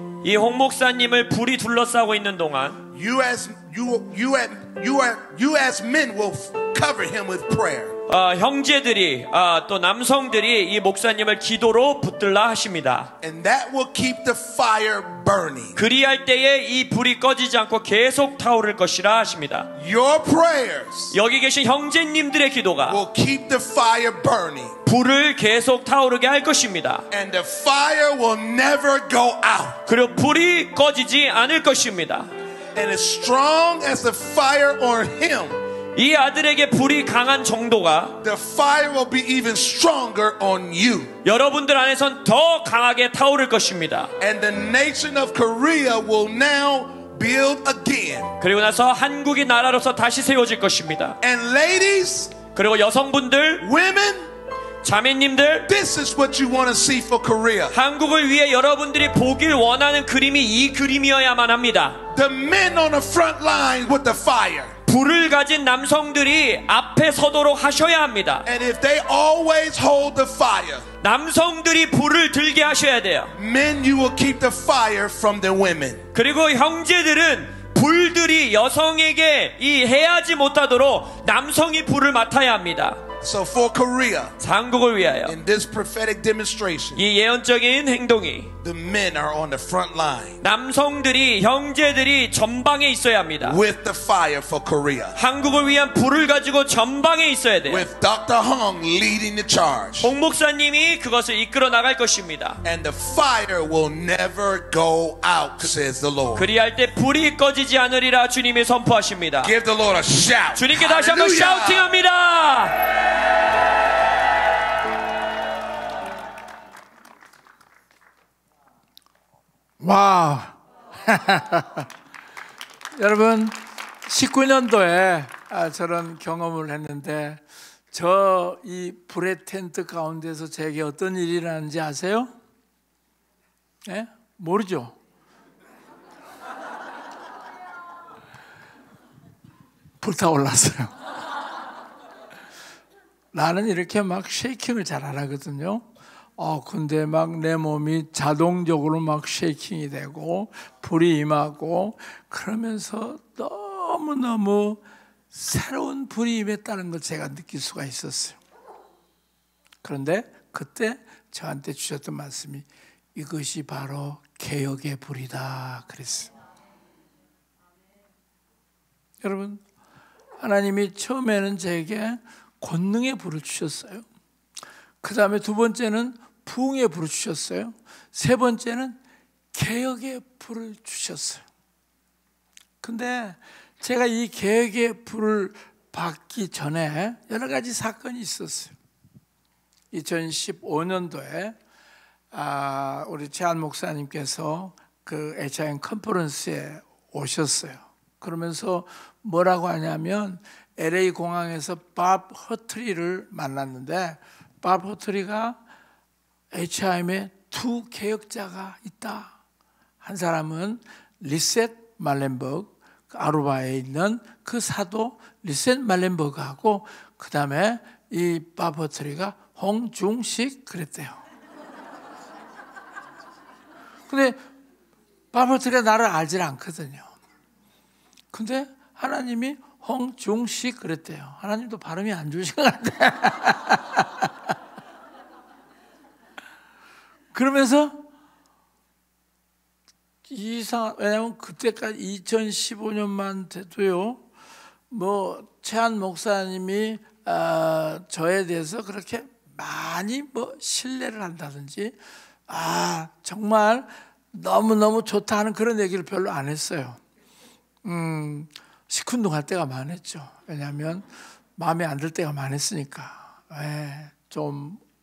이 홍 목사님을 불이 둘러싸고 있는 동안 you as you you as you as you as men will cover him with prayer. 어, 형제들이 아, 또 남성들이 이 목사님을 기도로 붙들라 하십니다. And that will keep the fire burning. 그리할 때에 이 불이 꺼지지 않고 계속 타오를 것이라 하십니다. Your prayers 여기 계신 형제님들의 기도가 will keep the fire burning. 불을 계속 타오르게 할 것입니다. And the fire will never go out. 그리고 불이 꺼지지 않을 것입니다. And as strong as the fire on him, 이 아들에게 불이 강한 정도가 the fire will be even stronger on you. 여러분들 안에선 더 강하게 타오를 것입니다. And the nation of Korea will now build again. 그리고 나서 한국이 나라로서 다시 세워질 것입니다. And ladies, 그리고 여성분들, women, 자매님들, this is what you want to see for Korea. 한국을 위해 여러분들이 보길 원하는 그림이 이 그림이어야만 합니다. The men on the front line with the fire. 불을 가진 남성들이 앞에 서도록 하셔야 합니다. And if they always hold the fire, 남성들이 불을 들게 하셔야 돼요. men, you will keep the fire from the women. 그리고 형제들은 불들이 여성에게 이 해하지 못하도록 남성이 불을 맡아야 합니다. So for Korea, 한국을 위하여 in this prophetic demonstration, 이 예언적인 행동이 the men are on the front line 남성들이 형제들이 전방에 있어야 합니다. with the fire for Korea. 한국을 위한 불을 가지고 전방에 있어야 돼요. With Dr. Hung leading the charge. 홍 목사님이 그것을 이끌어 나갈 것입니다. And the fire will never go out, says the Lord. 그리할 때 불이 꺼지지 않으리라 주님이 선포하십니다. Give the Lord a shout. 주님께 다시 한번. 샤우팅합니다. 와. 여러분 19년도에 아, 저런 경험을 했는데 저 이 불의 텐트 가운데서 제게 어떤 일이 일어나는지 아세요? 예? 모르죠. 불타올랐어요. 나는 이렇게 막 쉐이킹을 잘 안 하거든요. 어, 근데 막 내 몸이 자동적으로 막 쉐이킹이 되고 불이 임하고 그러면서 너무너무 새로운 불이 임했다는 걸 제가 느낄 수가 있었어요. 그런데 그때 저한테 주셨던 말씀이 이것이 바로 개혁의 불이다 그랬어요. 여러분 하나님이 처음에는 제게 권능의 불을 주셨어요. 그 다음에 두 번째는 부흥의 불을 주셨어요. 세 번째는 개혁의 불을 주셨어요. 근데 제가 이 개혁의 불을 받기 전에 여러 가지 사건이 있었어요. 2015년도에 아, 우리 최한 목사님께서 그 HIM 컨퍼런스에 오셨어요. 그러면서 뭐라고 하냐면 LA 공항에서 밥 허트리를 만났는데 밥 허트리가 HIM에 두 개혁자가 있다. 한 사람은 리셋 말렌버그 그 아루바에 있는 그 사도 리셋 말렌버그하고 그 다음에 이밥 허트리가 홍중식 그랬대요. 근데 바버트가 나를 알질 않거든요. 근데 하나님이 홍중식 그랬대요. 하나님도 발음이 안 좋으신 것 같아. 그러면서 이상 왜냐면 그때까지 2015년만 돼도요. 뭐 최한 목사님이 아, 저에 대해서 그렇게 많이 뭐 신뢰를 한다든지 아 정말 너무 너무 좋다 하는 그런 얘기를 별로 안 했어요. 음 시큰둥할 때가 많았죠. 왜냐하면 마음에 안 들 때가 많았으니까 예, 좀